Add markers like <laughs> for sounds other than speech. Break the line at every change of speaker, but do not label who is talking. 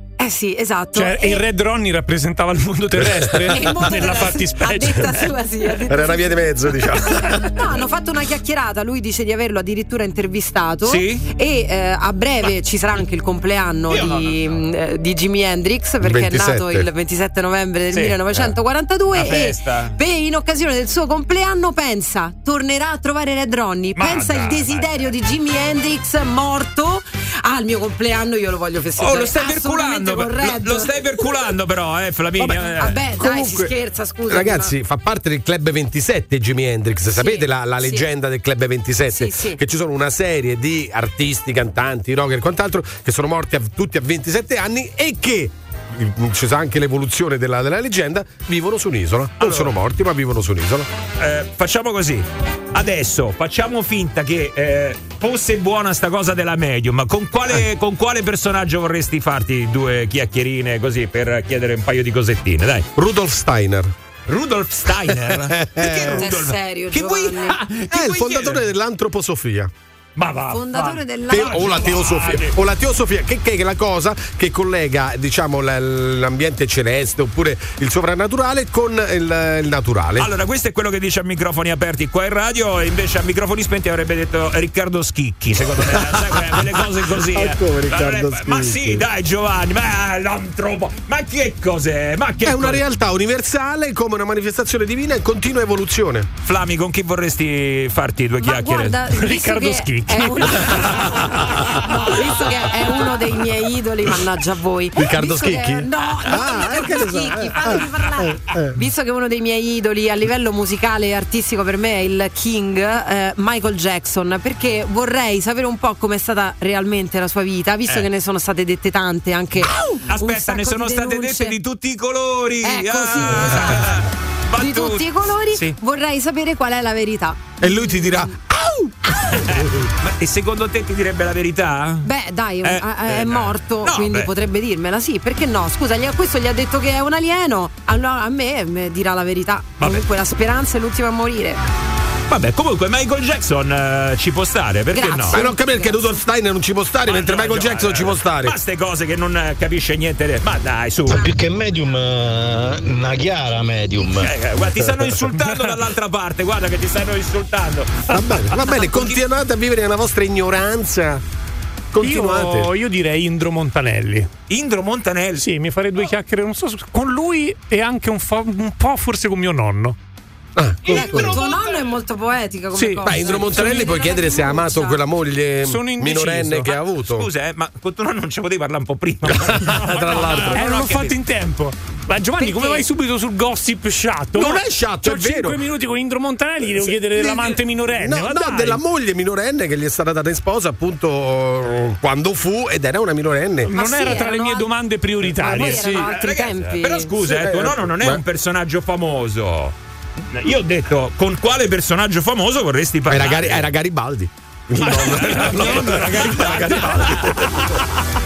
Eh sì, esatto.
Cioè,
E-
il Red Ronnie rappresentava il mondo terrestre <laughs>
Il mondo
nella
terrestre.
fattispecie.
A detta sua, sì, a detta
Era una via di mezzo, diciamo. <laughs>
No, hanno fatto una chiacchierata, lui dice di averlo addirittura intervistato
Sì?
e eh, a breve ci sarà anche il compleanno di, mh, di Jimi Hendrix perché è nato
27.
il 27 novembre del
Sì,
1942
Una
e per- in occasione del suo compleanno pensa tornerà a trovare Red Ronnie
Ma
pensa il
dai,
desiderio di Jimi Hendrix morto ah, il mio compleanno io lo voglio festeggiare.
Oh, lo stai perculando. Lo, lo stai perculando, però, eh, Flaminia.
Vabbè,
eh.
vabbè, dai, si
Comunque,
scherza, scusa.
Ragazzi, fa parte del Club 27 Jimi Hendrix. Sapete la, la
sì.
leggenda del Club 27?
Sì, sì.
Che ci sono una serie di artisti, cantanti, rocker e quant'altro che sono morti a- tutti a 27 anni e che. Ci sa anche l'evoluzione della, della leggenda, vivono su un'isola. Non sono morti, ma vivono su un'isola.
Eh, facciamo così. Adesso facciamo finta che eh, fosse buona sta cosa della medium, ma con
Eh.
quale, con quale personaggio vorresti farti due chiacchierine così per chiedere un paio di cosettine? Dai.
Rudolf Steiner.
Rudolf Steiner? <laughs> Perché
È
Rudolf?
serio,
Che vuoi- ah, <laughs> che
È il fondatore
chiedere?
dell'antroposofia.
Ma va.
Fondatore della
Teo- o la teosofia, o la teosofia che, che è la cosa che collega diciamo l- l'ambiente celeste oppure il sovrannaturale con il, il naturale.
Allora, questo è quello che dice a microfoni aperti qua in radio, e invece a microfoni spenti avrebbe detto Riccardo Schicchi, secondo me. <laughs> Sai, quelle- cose così.
Ma
eh.
come Riccardo
Ma- Ma
Schicchi?
sì, dai, Giovanni, ma l'antropo. Ma che cos'è? Ma che
è una
cos'è?
realtà universale come una manifestazione divina in continua evoluzione.
Flami, con chi vorresti farti due
Ma
chiacchiere?
guarda,
Riccardo
che
Schicchi.
È uno... <laughs> No, visto che è uno dei miei idoli, mannaggia a voi.
Riccardo
Visto che-
Schicchi?
No,
Ah,
non
eh, ne so,
Schicchi,
eh, eh,
parlare.
eh, eh.
Visto che è uno dei miei idoli a livello musicale e artistico per me è il King eh, Michael Jackson, perché vorrei sapere un po' com'è stata realmente la sua vita, visto
Eh.
che ne sono state dette tante anche.
Aspetta, ne sono
di
state dette di tutti i colori.
Ecco, sì,
Ah,
esatto. Di tutti i colori,
Sì.
vorrei sapere qual è la verità.
E lui ti dirà: <laughs>
Ma- e secondo te ti direbbe la verità?
Beh, dai,
Eh,
è, è
eh,
morto,
no,
quindi
beh.
potrebbe dirmela, sì, perché no? Scusa, gli- questo gli ha detto che è un alieno, allora a me me dirà la verità. Comunque la speranza è l'ultima a morire.
Vabbè, comunque Michael Jackson eh, ci può stare, perché
Grazie.
no?
Ma non capire che Rudolf Steiner non ci può stare,
Ma
mentre
no,
Michael
no,
Jackson
eh,
ci può stare.
Ma ste cose che non eh, capisce niente. Ma dai, su.
Più che medium, eh, una chiara medium.
Eh, eh, guarda, ti stanno insultando <laughs> dall'altra parte, guarda che ti stanno insultando.
Va bene, va bene, <laughs> continuate a vivere nella vostra ignoranza. Continuate.
Io, io direi Indro Montanelli.
Indro Montanelli?
Sì, mi farei due chiacchiere, non so, se- con lui e anche un, fa- un po' forse con mio nonno.
Ah,
Ecco, il tuo nonno è molto poetica come
Sì,
cosa.
Ma Indro Montanelli puoi chiedere se ha amato quella moglie minorenne che ha avuto.
Scusa, eh, ma con tuo nonno non ci potevi parlare un po' prima.
Tra l'altro.
Eh, non
ho
l'ho fatto in tempo. Ma Giovanni,
Perché?
come vai subito sul gossip sciatto?
Non è sciatto,
C'ho
è vero.
5 minuti con Indro Montanelli, gli devo chiedere dell'amante minorenne.
No,
ma
no, della moglie minorenne che gli è stata data in sposa appunto eh, quando fu ed era una minorenne.
Non
sì,
era tra le mie
al-
domande
Ma
prioritarie.
poi erano altri
Ragazzi,
tempi.
Però scusa,
Sì,
eh, tuo
eh,
nonno non è
ma-
un personaggio famoso. Io ho detto con quale personaggio famoso vorresti parlare?
Era, Gari- era Garibaldi.